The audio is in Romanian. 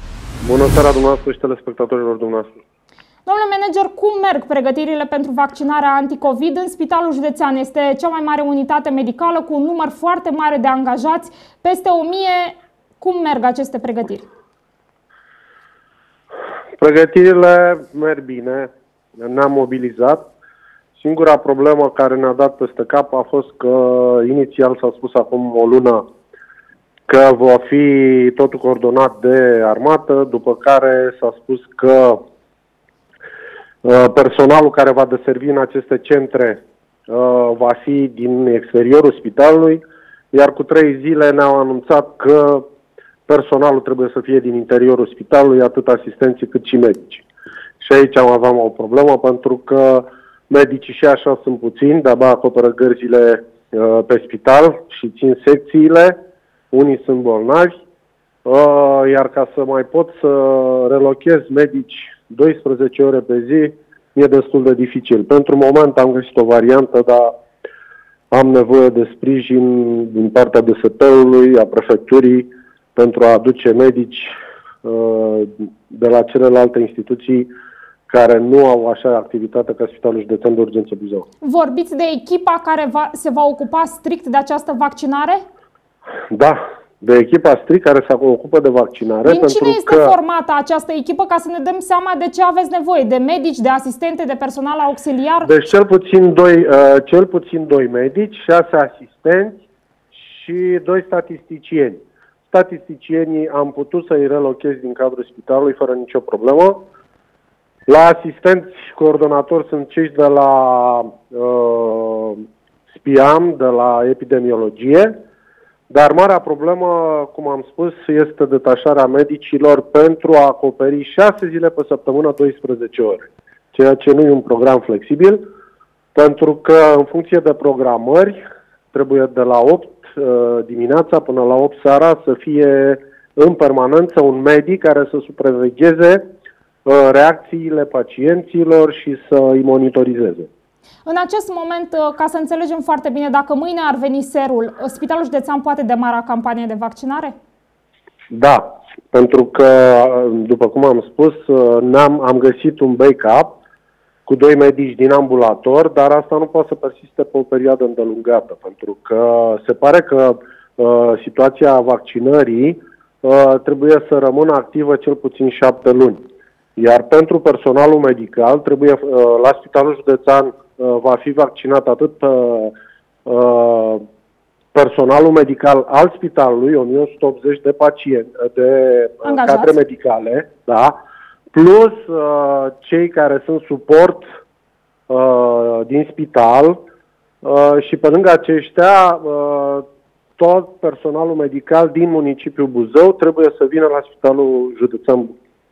Bună seara dumneavoastră și telespectatorilor dumneavoastră! Domnule manager, cum merg pregătirile pentru vaccinarea anticovid în Spitalul Județean? Este cea mai mare unitate medicală cu un număr foarte mare de angajați, peste 1000. Cum merg aceste pregătiri? Pregătirile merg bine, ne-am mobilizat. Singura problemă care ne-a dat peste cap a fost că inițial s-a spus acum o lună că va fi totul coordonat de armată, după care s-a spus că uh, personalul care va deservi în aceste centre uh, va fi din exteriorul spitalului, iar cu trei zile ne-au anunțat că personalul trebuie să fie din interiorul spitalului, atât asistenții cât și medici. Și aici am avea o problemă pentru că medicii și așa sunt puțini, de-abia acoperă gărzile uh, pe spital și țin secțiile, unii sunt bolnavi, uh, iar ca să mai pot să relochez medici 12 ore pe zi, e destul de dificil. Pentru moment am găsit o variantă, dar am nevoie de sprijin din partea DSP-ului, a prefecturii, pentru a aduce medici uh, de la celelalte instituții care nu au așa activitate ca Spitalul Județean de Urgență Buzău. Vorbiți de echipa care va, se va ocupa strict de această vaccinare? Da, de echipa strict care se ocupă de vaccinare. Din cine este că... formată această echipă ca să ne dăm seama de ce aveți nevoie? De medici, de asistente, de personal auxiliar? Deci cel puțin doi, uh, cel puțin doi medici, șase asistenți și doi statisticieni. Statisticienii am putut să-i relochez din cadrul spitalului fără nicio problemă. La asistenți coordonatori sunt cei de la uh, SPIAM, de la epidemiologie, dar marea problemă, cum am spus, este detașarea medicilor pentru a acoperi 6 zile pe săptămână, 12 ore, ceea ce nu e un program flexibil, pentru că în funcție de programări trebuie de la 8 uh, dimineața până la 8 seara să fie în permanență un medic care să supravegheze uh, reacțiile pacienților și să îi monitorizeze. În acest moment, uh, ca să înțelegem foarte bine, dacă mâine ar veni serul, uh, Spitalul Județean poate demara campania de vaccinare? Da, pentru că, după cum am spus, am am găsit un backup cu doi medici din ambulator, dar asta nu poate să persiste pe o perioadă îndelungată, pentru că se pare că uh, situația vaccinării uh, trebuie să rămână activă cel puțin șapte luni. Iar pentru personalul medical, trebuie uh, la Spitalul Județean uh, va fi vaccinat atât uh, uh, personalul medical al spitalului, 1180 de pacienți, de uh, cadre medicale, da, plus uh, cei care sunt suport uh, din spital uh, și pe lângă aceștia uh, tot personalul medical din municipiul Buzău trebuie să vină la Spitalul Județean